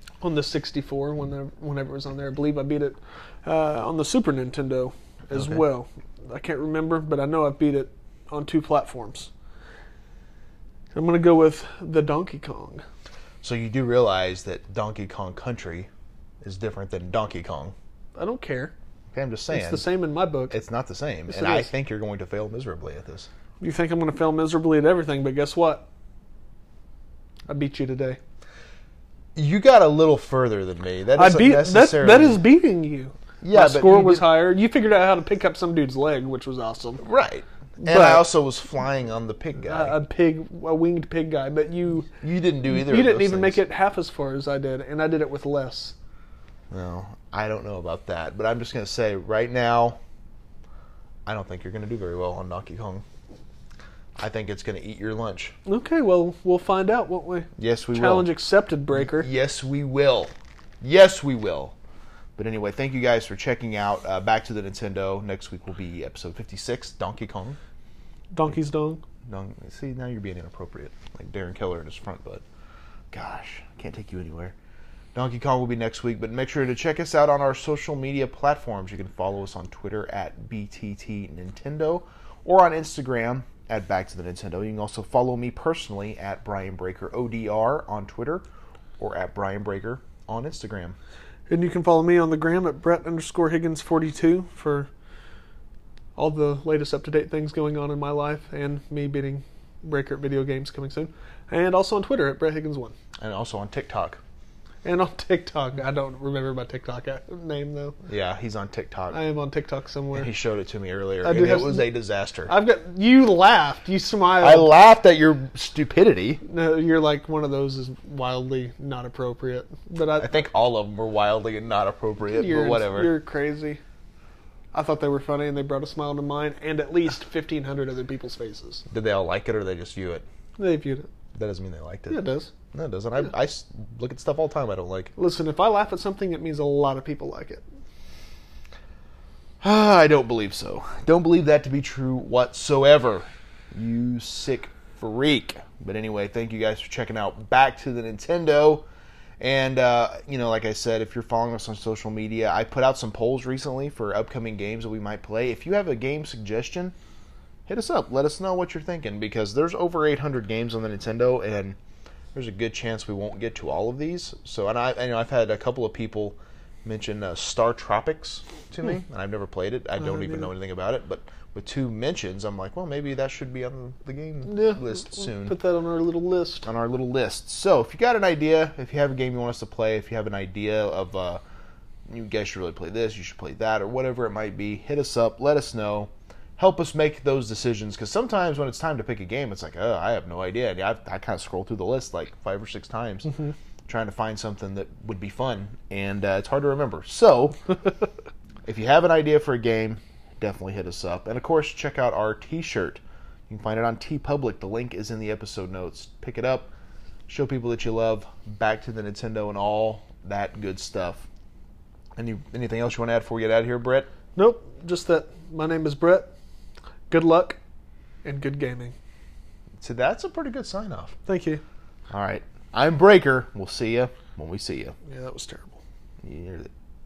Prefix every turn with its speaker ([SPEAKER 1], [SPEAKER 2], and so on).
[SPEAKER 1] on the 64 when the, whenever it was on there. I believe I beat it uh, on the Super Nintendo as
[SPEAKER 2] Okay.
[SPEAKER 1] well. I can't remember, but I know I've beat it on two platforms. I'm going to go with the Donkey Kong.
[SPEAKER 2] So you do realize that Donkey Kong Country is different than Donkey Kong.
[SPEAKER 1] I don't care.
[SPEAKER 2] Okay, I'm just saying.
[SPEAKER 1] It's the same in my book.
[SPEAKER 2] It's not the same,
[SPEAKER 1] Yes,
[SPEAKER 2] and
[SPEAKER 1] it
[SPEAKER 2] I
[SPEAKER 1] is.
[SPEAKER 2] think you're going to fail miserably at this.
[SPEAKER 1] You think I'm going to fail miserably at everything, but guess what? I beat you today.
[SPEAKER 2] You got a little further than me. That
[SPEAKER 1] I
[SPEAKER 2] is
[SPEAKER 1] beat that,
[SPEAKER 2] necessarily.
[SPEAKER 1] that is beating you.
[SPEAKER 2] Yeah,
[SPEAKER 1] My
[SPEAKER 2] but
[SPEAKER 1] score
[SPEAKER 2] you
[SPEAKER 1] was
[SPEAKER 2] did-
[SPEAKER 1] higher. You figured out how to pick up some dude's leg, which was awesome.
[SPEAKER 2] right. And
[SPEAKER 1] But-
[SPEAKER 2] I also was flying on the pig guy.
[SPEAKER 1] a, a pig, a winged pig guy. But you,
[SPEAKER 2] you didn't do either.
[SPEAKER 1] you
[SPEAKER 2] of
[SPEAKER 1] didn't
[SPEAKER 2] those
[SPEAKER 1] even
[SPEAKER 2] things.
[SPEAKER 1] make it half as far as I did, and I did it with less.
[SPEAKER 2] No, I don't know about that, but I'm just going to say right now, I don't think you're going to do very well on Donkey Kong. I think it's going to eat your lunch.
[SPEAKER 1] Okay, well, we'll find out, won't we?
[SPEAKER 2] Yes, we
[SPEAKER 1] Challenge
[SPEAKER 2] will.
[SPEAKER 1] accepted, Breaker.
[SPEAKER 2] Yes, we will. Yes, we will. But anyway, thank you guys for checking out uh, Back to the Nintendo. Next week will be episode 56, Donkey Kong.
[SPEAKER 1] Donkey's dong.
[SPEAKER 2] Don- See, now you're being inappropriate. Like Darren Keller in his front butt. Gosh, can't take you anywhere. Donkey Kong will be next week, but make sure to check us out on our social media platforms. You can follow us on Twitter at BTT Nintendo or on Instagram at Back to the Nintendo. You can also follow me personally at Brian Breaker ODR on Twitter or at Brian Breaker on Instagram.
[SPEAKER 1] And you can follow me on the gram at Brett underscore Higgins forty two for all the latest up to date things going on in my life and me beating Breaker at video games coming soon. And also on Twitter at Brett Higgins one.
[SPEAKER 2] And also on TikTok.
[SPEAKER 1] And on TikTok. I don't remember my TikTok a- name though.
[SPEAKER 2] Yeah, he's on TikTok.
[SPEAKER 1] I am on TikTok somewhere.
[SPEAKER 2] he showed it to me earlier,
[SPEAKER 1] I do
[SPEAKER 2] and it
[SPEAKER 1] have-
[SPEAKER 2] was a disaster.
[SPEAKER 1] I've got you laughed. You smiled.
[SPEAKER 2] I laughed at your stupidity.
[SPEAKER 1] No, you're like one of those is wildly not appropriate. But I,
[SPEAKER 2] I think all of them were wildly and not appropriate,
[SPEAKER 1] you're
[SPEAKER 2] but whatever.
[SPEAKER 1] You're crazy. I thought they were funny, and they brought a smile to mine and at least fifteen hundred other people's faces.
[SPEAKER 2] Did they all like it or they just view it?
[SPEAKER 1] They viewed it.
[SPEAKER 2] That doesn't mean they liked it.
[SPEAKER 1] Yeah, it does.
[SPEAKER 2] No, it doesn't. I, I s- look at stuff all the time I don't like.
[SPEAKER 1] Listen, if I laugh at something, it means a lot of people like it.
[SPEAKER 2] I don't believe so. Don't believe that to be true whatsoever. You sick freak. But anyway, thank you guys for checking out Back to the Nintendo. And, uh, you know, like I said, if you're following us on social media, I put out some polls recently for upcoming games that we might play. If you have a game suggestion, hit us up. Let us know what you're thinking because there's over 800 games on the Nintendo, and there's a good chance we won't get to all of these. So, and I, I know I've had a couple of people mention uh, Star Tropics to me, and I've never played it. I don't even know anything about it. But with two mentions, I'm like, well, maybe that should be on the game
[SPEAKER 1] Yeah,
[SPEAKER 2] list
[SPEAKER 1] we'll
[SPEAKER 2] soon
[SPEAKER 1] Put that on our little list.
[SPEAKER 2] on our little list. So if you got an idea, if you have a game you want us to play, if you have an idea of uh, you guys should really play this, you should play that, or whatever it might be, hit us up. Let us know. help us make those decisions because sometimes when it's time to pick a game, it's like, oh, I have no idea. And I, I kind of scroll through the list like five or six times trying to find something that would be fun, and uh, it's hard to remember. So, if you have an idea for a game, definitely hit us up. And of course, check out our t shirt. You can find it on T Public. The link is in the episode notes. Pick it up, show people that you love, back to the Nintendo, and all that good stuff. Any, anything else you want to add before we get out of here, Brett?
[SPEAKER 1] Nope, just that. My name is Brett. Good luck and good gaming.
[SPEAKER 2] So that's a pretty good sign off.
[SPEAKER 1] Thank you.
[SPEAKER 2] All right. I'm Breaker. We'll see you when we see you.
[SPEAKER 1] Yeah, that was terrible.
[SPEAKER 2] You're the